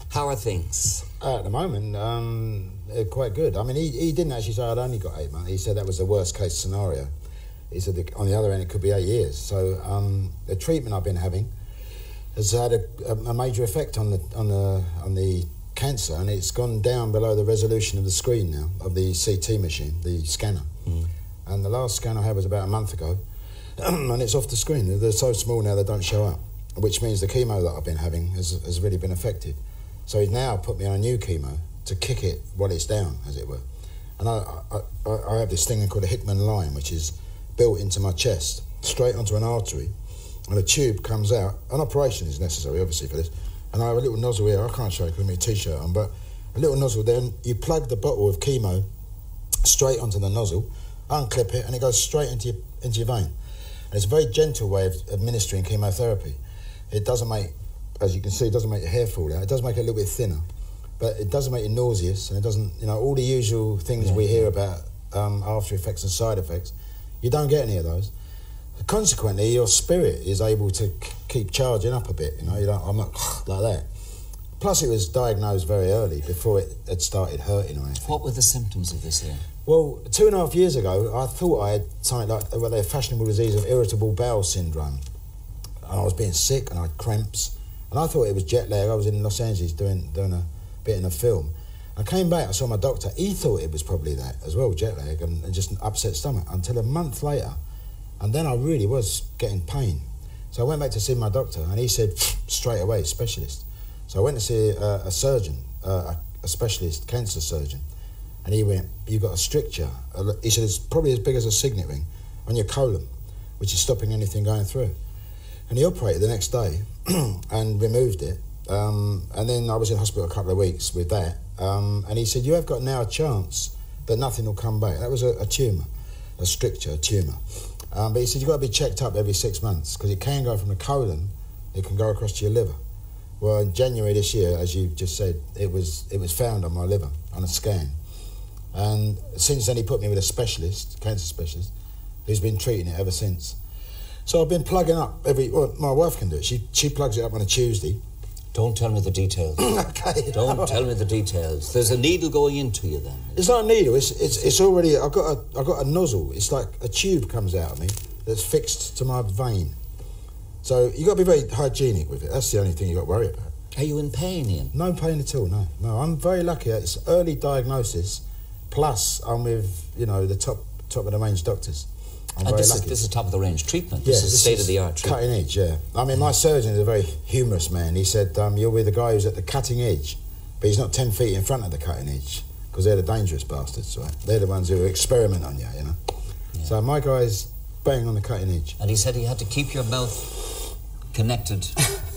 How are things? Uh, at the moment, um, quite good. I mean, he, he didn't actually say I'd only got eight months. He said that was the worst case scenario. He said that on the other end it could be eight years. So um, the treatment I've been having has had a, a, major effect on the on the on the cancer, and it's gone down below the resolution of the screen now of the CT machine, the scanner. And the last scan I had was about a month ago, and it's off the screen. They're so small now they don't show up, which means the chemo that I've been having has, has really been affected. So he's now put me on a new chemo to kick it while it's down, as it were. And I, I, I, have this thing called a Hickman line, which is built into my chest, straight onto an artery, and a tube comes out. An operation is necessary, obviously, for this. And I have a little nozzle here. I can't show you because I'm a t-shirt on, but a little nozzle. Then you plug the bottle of chemo straight onto the nozzle, unclip it, and it goes straight into your, into your vein. And it's a very gentle way of administering chemotherapy. It doesn't make, as you can see, it doesn't make your hair fall out. It does make it a little bit thinner, but it doesn't make you nauseous, and it doesn't, you know, all the usual things we hear about um, after effects and side effects. You don't get any of those. Consequently, your spirit is able to keep charging up a bit. You know, you don't, I'm not like that. Plus, it was diagnosed very early before it had started hurting or anything. What were the symptoms of this here? Well, two and a half years ago, I thought I had something like well, the fashionable disease of irritable bowel syndrome. And I was being sick and I had cramps. And I thought it was jet lag. I was in Los Angeles doing, doing a bit in a film. I came back, I saw my doctor. He thought it was probably that as well, jet lag, and, and just an upset stomach. Until a month later, and then I really was getting pain. So I went back to see my doctor, and he said straight away, specialist. So I went to see uh, a surgeon, uh, a, a specialist cancer surgeon, and he went, "You've got a stricture." He said it's probably as big as a signet ring on your colon, which is stopping anything going through. And he operated the next day and removed it. Um, and then I was in hospital a couple of weeks with that. Um, and he said, You have got now a chance that nothing will come back. That was a, a tumour, a stricture, a tumour. Um, but he said, You've got to be checked up every six months because it can go from the colon, it can go across to your liver. Well, in January this year, as you just said, it was, it was found on my liver on a scan. And since then, he put me with a specialist, cancer specialist, who's been treating it ever since. So I've been plugging up every. Well, my wife can do it. She she plugs it up on a Tuesday. Don't tell me the details. okay. Don't tell me the details. There's a needle going into you then. It's not a needle. It's it's it's already. I've got a I've got a nozzle. It's like a tube comes out of me that's fixed to my vein. So you got to be very hygienic with it. That's the only thing you got to worry about. Are you in pain, Ian? No pain at all. No, no. I'm very lucky. It's early diagnosis. Plus, I'm with you know the top top of the range doctors. I'm And this is, this is top of the range treatment. Yeah, this is state of the art treatment. Cutting edge, yeah. I mean, my surgeon is a very humorous man. He said, um, You're with the guy who's at the cutting edge, but he's not 10 feet in front of the cutting edge because they're the dangerous bastards, right? They're the ones who experiment on you, you know. So my guy's bang on the cutting edge. And he said he had to keep your mouth connected.